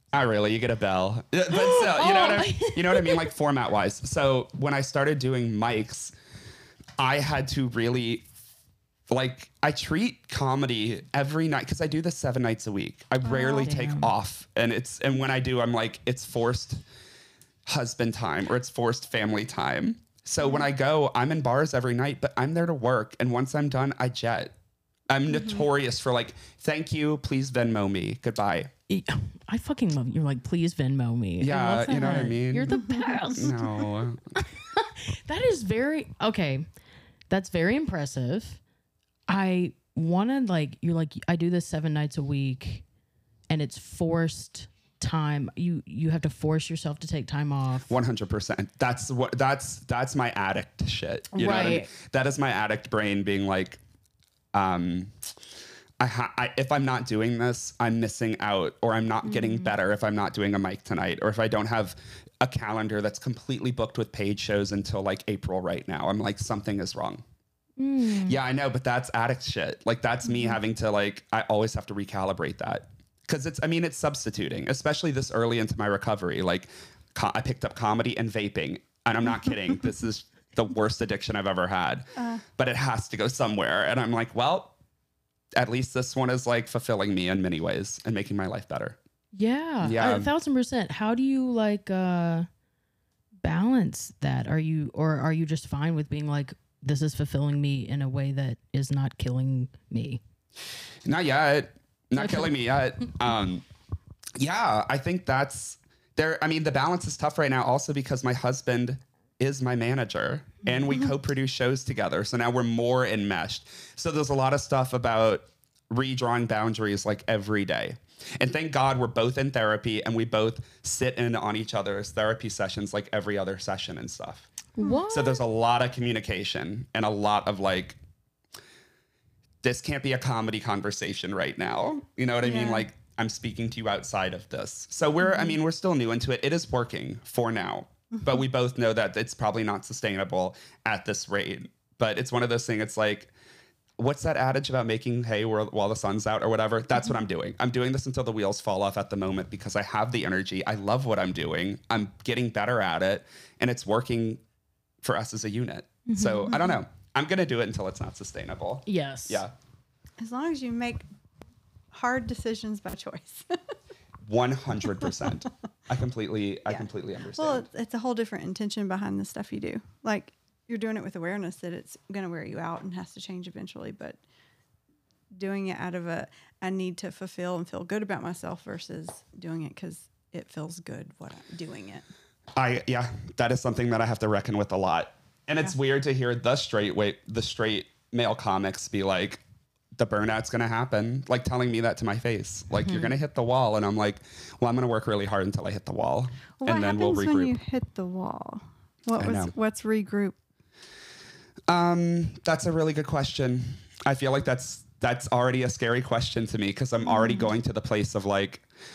Not really. You get a bell, but still, you know what oh, I Oh. mean. You know what I mean, like format wise. So when I started doing mics, I had to really, like, I treat comedy every night because I do this seven nights a week. I oh, rarely take off, and it's and when I do, I'm like, it's forced husband time or it's forced family time. So when I mm-hmm. go, I'm in bars every night, but I'm there to work, and once I'm done, I jet. I'm mm-hmm. notorious for like, thank you, please Venmo me, goodbye. I fucking love you. You're like, please Venmo me. Yeah, you know what I mean? You're the best. No. That is very okay. That's very impressive. I wanted like you're like I do this 7 nights a week and it's forced time. You you have to force yourself to take time off. One hundred percent. That's what. That's that's my addict shit. You know what I mean? Right. That is my addict brain being like, um, I, ha- I if I'm not doing this, I'm missing out, or I'm not getting better if I'm not doing a mic tonight, or if I don't have a calendar that's completely booked with paid shows until like April right now. I'm like something is wrong. Mm. Yeah, I know, but that's addict shit. Like that's me mm. having to like I always have to recalibrate that. Cuz it's I mean it's substituting, especially this early into my recovery. Like co- I picked up comedy and vaping, and I'm not kidding. this is the worst addiction I've ever had. Uh. but it has to go somewhere, and I'm like, well, at least this one is like fulfilling me in many ways and making my life better. Yeah, Yeah. a thousand percent. How do you like uh balance that? Are you or are you just fine with being like this is fulfilling me in a way that is not killing me? Not yet. Not killing me yet. Um, yeah, I think that's there. I mean, the balance is tough right now, also because my husband is my manager and we co-produce shows together. So now we're more enmeshed. So there's a lot of stuff about redrawing boundaries like every day. And thank God we're both in therapy and we both sit in on each other's therapy sessions like every other session and stuff. What? So there's a lot of communication and a lot of like, this can't be a comedy conversation right now. You know what I mean? Like, I'm speaking to you outside of this. So we're, I mean, mm-hmm. we're still new into it. It is working for now, but mm-hmm. we both know that it's probably not sustainable at this rate. But it's one of those things, it's like, what's that adage about making hay while while the sun's out or whatever? That's what mm-hmm. I'm doing. I'm doing this until the wheels fall off at the moment because I have the energy. I love what I'm doing. I'm getting better at it and it's working for us as a unit. Mm-hmm. So I don't know. I'm going to do it until it's not sustainable. yes. Yeah. As long as you make hard decisions by choice. 100%. I completely I completely understand. well, it's, it's a whole different intention behind the stuff you do. Like you're doing it with awareness that it's going to wear you out and has to change eventually, but doing it out of a I need to fulfill and feel good about myself versus doing it because it feels good what I'm doing it. I yeah, that is something that I have to reckon with a lot. And it's Yeah. weird to hear the straight way the straight male comics be like the burnout's to happen, like telling me that to my face. Like you're going to hit the wall and I'm like, well, I'm to work really hard until I hit the wall Well, and then we'll regroup. when you hit the wall? What I was know. what's regroup? Um, that's a really good question. I feel like that's that's already a scary question to me because I'm already going to the place of like,